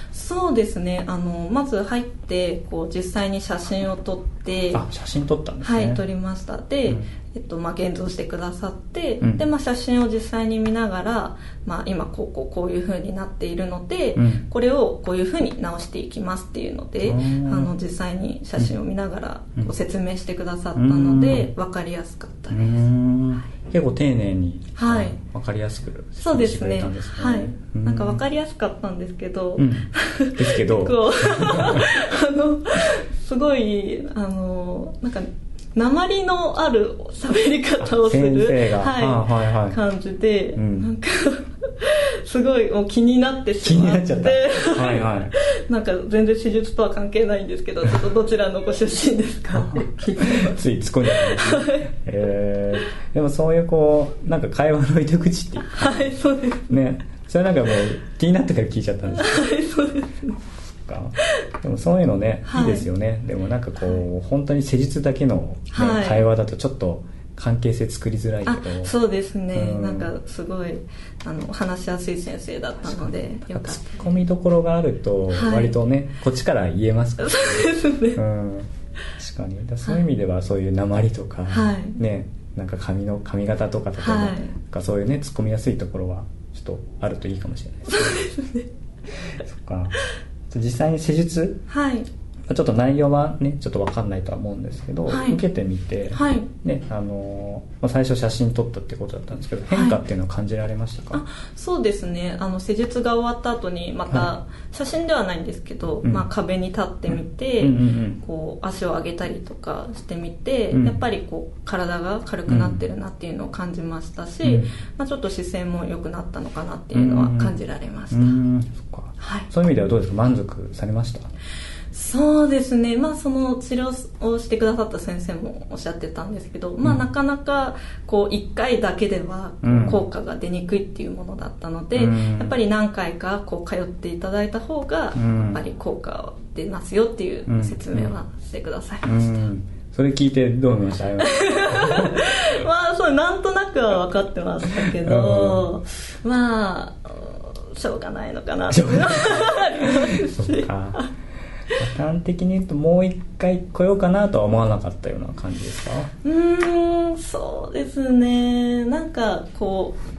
そうですねあのまず入ってこう実際に写真を撮ってあ写真撮ったんですはねい撮りましたで、うんえっとまあ、現像してくださって、うんでまあ、写真を実際に見ながら、まあ、今こうこうこういう風になっているので、うんこれをこういう風に直していきますっていうので、あーあの実際に写真を見ながらうんご説明してくださったので、うん分かりやすかったうです、ん結構丁寧に、はい分かりやすく説そう明でしてすくれねたんですねはい、なんか分かりりやすかったんですけど、うん ですけどこうあのすごいあのなんか鉛のある喋り方をす先る生が、はいあはいはい感じで、うんなんかすごいもう気になって気しにまなっってちゃったはいはい なんか全然手術とは関係ないんですけど ちょっとどちらのご出身ですかって聞いてつい突っ込んじゃったん ですね、えーでもそういうこうなんか会話の糸口っていうかはいそうですねそれなんかもう気になってから聞いちゃったん ですはいそうですかでもそういうのね、はいい、いですよねでもなんかこう、本当に施術だけのね、はい会話だとちょっと関係性作りづらいあけどそうですね、うんなんかすごいあの話しやすい先生だったのでなよんかかっツッコミどころがあるとはい割とね、こっちから言えますか ら、たそうですねうん確かにだからそういう意味ではそういう鉛とか、はいねなんか髪の髪型とか例えば、はいなんかそういうね突っ込みやすいところはちょっとあるといいかもしれないで すねそっか実際に施術はいちょっと内容はねちょっと分かんないとは思うんですけど、はい受けてみて、はいねあのーまあ、最初写真撮ったってことだったんですけど変化っていうのは感じられましたか、あそうですねあの施術が終わった後にまたは写真ではないんですけど、うんまあ、壁に立ってみて、うんうんうんこう足を上げたりとかしてみて、うんやっぱりこう体が軽くなってるなっていうのを感じましたし、うんまあ、ちょっと姿勢も良くなったのかなっていうのは感じられました、うんそっかはいそういう意味ではどうですか満足されましたそうですね、まあ、その治療をしてくださった先生もおっしゃってたんですけど、まあ、うんなかなかこう1回だけではうん効果が出にくいっていうものだったので、うんやっぱり何回かこう通っていただいた方がやっうんぱり効果は出ますよっていううん説明はしてくださいうました、んそれ聞いてどう思いました まあそうなんとなくは分かってましたけど、まあうんしょうがないのかなっていうの はありますそっしか端的に言うともう一回来ようかなとは思わなかったような感じですかうーんそうですねなんかこう